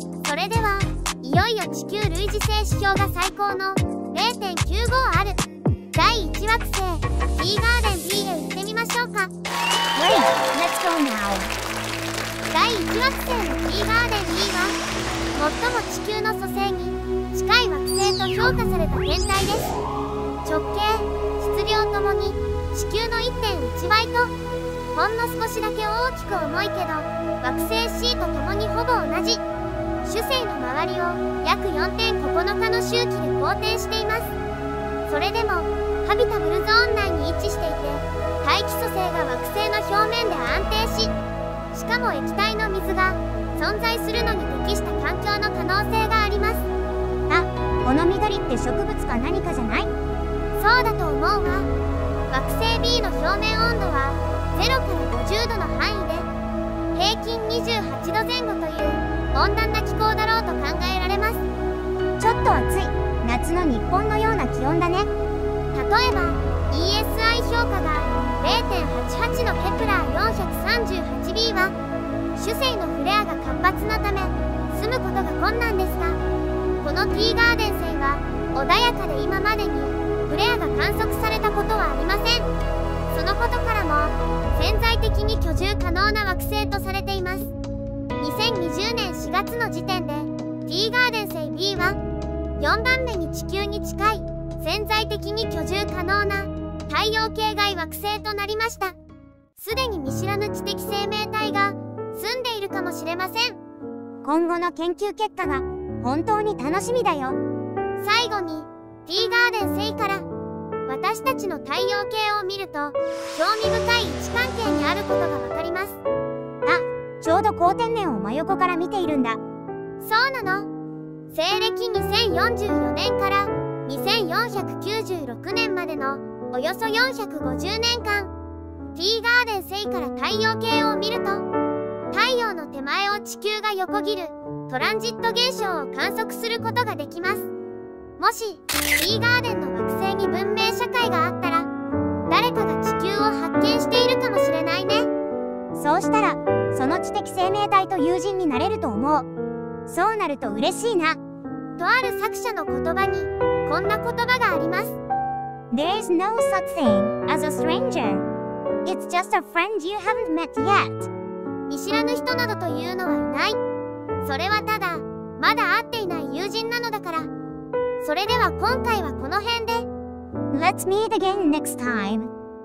それではいよいよ地球類似性指標が最高の0.95ある。第1惑星 T ガーデン B へ行ってみましょうか。Great! Let's go now! 第1惑星の T ガーデン B は最も地球の組成に近い惑星と評価された天体です直径質量ともに地球の1.1倍とほんの少しだけ大きく重いけど惑星 C と共にほぼ同じ。主星の周りを約4.9日の周期で公転しています。それでもハビタブルゾーン内に位置していて大気組成が惑星の表面で安定ししかも液体の水が存在するのに適した環境の可能性があります。あこの緑って植物か何かじゃない？そうだと思うわ。惑星 B の表面温度は0から50度の範囲で平均28度前後という温暖な気候だろうと考えられます。ちょっと暑い。夏の日本のような気温だね。例えば ESI 評価が0.88のケプラー 438b は主星のフレアが活発なため住むことが困難ですがこの T ガーデン星は穏やかで今までにフレアが観測されたことはありません。そのことからも潜在的に居住可能な惑星とされています。2020年4月の時点で T ガーデン星 B は4番目に地球に近い潜在的に居住可能な太陽系外惑星となりました。すでに見知らぬ知的生命体が住んでいるかもしれません。今後の研究結果が本当に楽しみだよ。最後に T ガーデン星から私たちの太陽系を見ると興味深い位置関係にあることがわかります。あちょうど光天年を真横から見ているんだ。そうなの。西暦2044年から2496年までのおよそ450年間 T ガーデン星から太陽系を見ると太陽の手前を地球が横切るトランジット現象を観測することができますもし T ガーデンの惑星に文明社会があったら誰かが地球を発見しているかもしれないね。そうしたらその知的生命体と友人になれると思う。そうなると嬉しいな。とある作者の言葉にこんな言葉があります。There is no such thing as a stranger. It's just a friend you haven't met yet. 見知らぬ人などというのはいない。それはただまだ会っていない友人なのだからそれでは今回はこの辺で Let's meet again next time